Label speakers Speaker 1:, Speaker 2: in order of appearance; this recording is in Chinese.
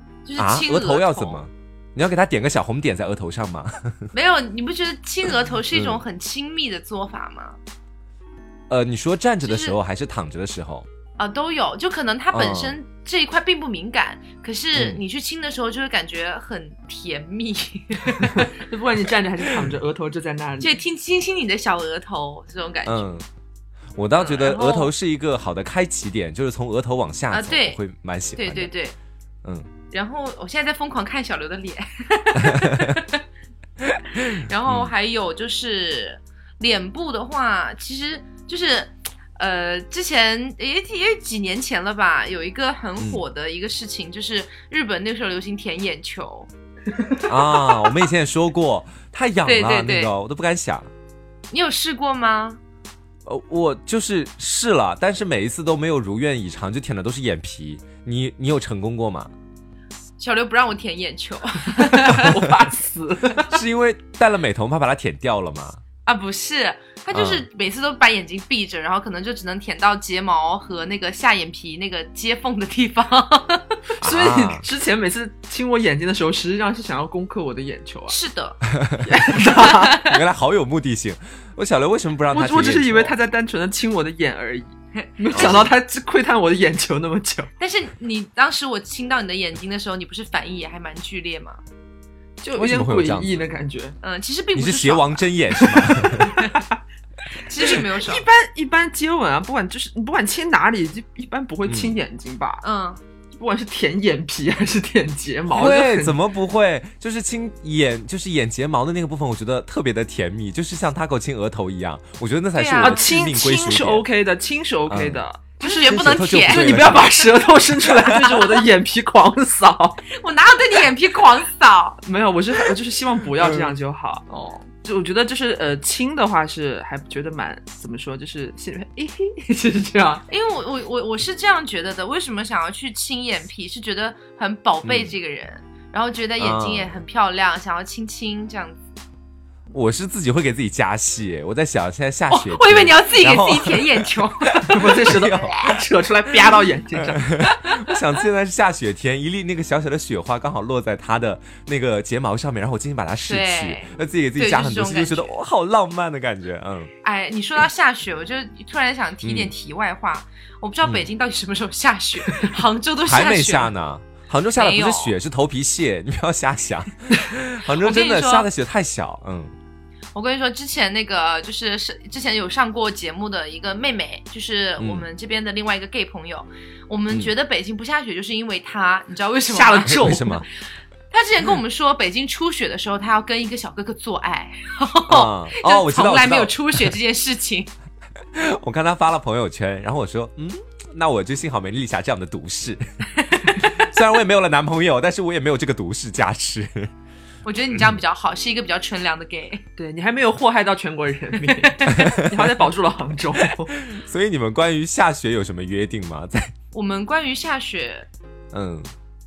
Speaker 1: 就是
Speaker 2: 啊，
Speaker 1: 亲
Speaker 2: 额
Speaker 1: 头
Speaker 2: 头要怎么？？你要给他点个小红点在额头上吗？
Speaker 1: 没有，你不觉得亲额头是一种很亲密的做法吗？
Speaker 2: 呃，你说站着的时
Speaker 1: 就
Speaker 2: 候还是躺着的时候？
Speaker 1: 啊，都有，就可能它本身这一块并不敏感，可是
Speaker 2: 哦嗯
Speaker 1: 你去亲的时候就会感觉很甜蜜。
Speaker 3: 就不管你站着还是 躺着，额头就在那里。
Speaker 1: 就亲亲亲你的小额头这种感觉。嗯
Speaker 2: 嗯，我倒觉得
Speaker 1: 然后
Speaker 2: 额头是一个好的开启点，就是从额头往下
Speaker 1: 啊
Speaker 2: 走，
Speaker 1: 对
Speaker 2: 我会蛮喜欢
Speaker 1: 对
Speaker 2: 的。
Speaker 1: 对对，
Speaker 2: 嗯，
Speaker 1: 然后我现在在疯狂看小刘的脸， 然后
Speaker 2: 嗯
Speaker 1: 还有就是脸部的话，其实就是呃，之前也也几年前了吧，有一个很火的一个事情，就是日本那时候流行舔眼球，
Speaker 2: 啊，我们以前也说过，太痒了
Speaker 1: 对对对
Speaker 2: 那个，我都不敢想。
Speaker 1: 你有试过吗？
Speaker 2: 呃，我就是试了，但是每一次都没有如愿以偿，就舔的都是眼皮。你你有成功过吗？
Speaker 1: 小刘不让我舔眼球
Speaker 3: 我怕 死。
Speaker 2: 是因为戴了美瞳怕把它舔掉了吗？
Speaker 1: 啊，不是，他
Speaker 2: 嗯
Speaker 1: 就是每次都把眼睛闭着，然后可能就只能舔到睫毛和那个下眼皮那个接缝的地方。
Speaker 3: 所以
Speaker 2: 啊
Speaker 3: 你之前每次亲我眼睛的时候，实际上是想要攻克我的眼球啊。
Speaker 1: 是的，
Speaker 2: 你原来好有目的性。我小刘为什么不让他
Speaker 3: 我
Speaker 2: 舔
Speaker 3: 我只是
Speaker 2: 眼
Speaker 3: 以为
Speaker 2: 球
Speaker 3: 他在单纯的亲我的眼 而已，没有想到他窥探我的眼球那么久。
Speaker 1: 但是你当时我亲到你的眼睛的时候，你不是反应也还蛮剧烈吗？
Speaker 3: 就
Speaker 2: 为
Speaker 3: 有
Speaker 2: 什
Speaker 3: 点
Speaker 2: 么会有这样
Speaker 3: 诡
Speaker 2: 子
Speaker 3: 异的感觉。
Speaker 1: 嗯，其实并
Speaker 2: 你
Speaker 1: 不
Speaker 2: 是
Speaker 1: 是
Speaker 2: 邪
Speaker 1: 爽
Speaker 2: 王
Speaker 1: 的，
Speaker 2: 真眼是吗？
Speaker 1: 其实没有手
Speaker 3: 一。般一般接吻啊，不管就是你不管亲哪里，就一般不会亲眼睛吧？
Speaker 1: 嗯，
Speaker 3: 不管是舔眼皮还是舔睫毛，
Speaker 2: 对，怎么
Speaker 3: 么
Speaker 2: 不会？就是亲眼，就是眼睫毛的那个部分，我觉得特别的甜蜜，就是像 Taco 亲额头一样，我觉得那才是
Speaker 1: 对啊
Speaker 2: 我
Speaker 3: 啊？
Speaker 2: 的致
Speaker 3: 亲
Speaker 2: 命归属
Speaker 3: 亲是
Speaker 2: 点。
Speaker 3: OK 的，亲是 OK 的，
Speaker 1: 就是也不能
Speaker 2: 这舌头就
Speaker 1: 舔
Speaker 2: 不，
Speaker 3: 就
Speaker 2: 对
Speaker 3: 你不要把舌头伸出来对着我的眼皮狂扫。
Speaker 1: 我哪有对你眼皮狂扫？
Speaker 3: 没有，我是我就是希望不要这样就好。
Speaker 2: 嗯
Speaker 3: 哦，就我觉得就是呃亲的话是还觉得蛮怎么说，就是心里面 咦嘿，就是这样。
Speaker 1: 因为我我我我是这样觉得的，为什么想要去亲眼皮？是觉得很宝
Speaker 2: 嗯
Speaker 1: 贝这个人，然后觉得眼睛也很漂亮，想要亲亲这样子。
Speaker 2: 我是自己会给自己加戏，我在想现在下
Speaker 1: 哦
Speaker 2: 雪、，
Speaker 1: 我以为你要自己给
Speaker 2: 然后
Speaker 1: 自己舔眼球。
Speaker 3: 我这
Speaker 2: 哎
Speaker 3: 舌头扯出来啪到眼睛上，
Speaker 2: 想现在是下雪天，一粒那个小小的雪花刚好落在她的那个睫毛上面，然后我轻轻把它拭去
Speaker 1: 对，
Speaker 2: 那自己给自己
Speaker 1: 对
Speaker 2: 加
Speaker 1: 就
Speaker 2: 很
Speaker 1: 是
Speaker 2: 多
Speaker 1: 这
Speaker 2: 戏，
Speaker 1: 种
Speaker 2: 就觉得
Speaker 1: 感觉
Speaker 2: 哇、好浪漫的感觉，嗯。
Speaker 1: 哎，你说到下雪，我就突然想提一点题外话。我不知道北京到底什么时候 下雪，杭州都下雪
Speaker 2: 嗯还没下
Speaker 1: 了
Speaker 2: 呢。杭州下的不
Speaker 1: 没
Speaker 2: 是
Speaker 1: 有
Speaker 2: 雪，是头皮屑，你不要瞎 想。杭州
Speaker 1: 我跟
Speaker 2: 真
Speaker 1: 你
Speaker 2: 的
Speaker 1: 说
Speaker 2: 下的雪太小，嗯，
Speaker 1: 我跟你说，之前那个就是是之前有上过节目的一个妹妹，就是
Speaker 2: 嗯
Speaker 1: 我们这边的另外一个 gay 朋友。我们觉得北京不下雪，就是因为她，你知道为什么吗？
Speaker 3: 下了咒
Speaker 2: 为什么？
Speaker 1: 她之前跟我们说，北京初雪的时候，她要跟一个小哥哥做爱，
Speaker 2: 啊，哦，我
Speaker 1: 就
Speaker 2: 知道，
Speaker 1: 从
Speaker 2: 我
Speaker 1: 来
Speaker 2: 知
Speaker 1: 没有
Speaker 2: 道。
Speaker 1: 初雪这件事情。
Speaker 2: 我看他发了朋友圈，然后我说，嗯，那我就幸好没立下这样的毒誓。 虽然我也没有了男朋友，但是我也没有这个毒誓加持。
Speaker 1: 我觉得你这样比较好，是一个比较纯良的 gay。
Speaker 3: 对你还没有祸害到全国人民，你好歹保住了杭州。
Speaker 2: 所以你们关于下雪有什么约定吗？在
Speaker 1: 我们关于下雪，
Speaker 2: 嗯，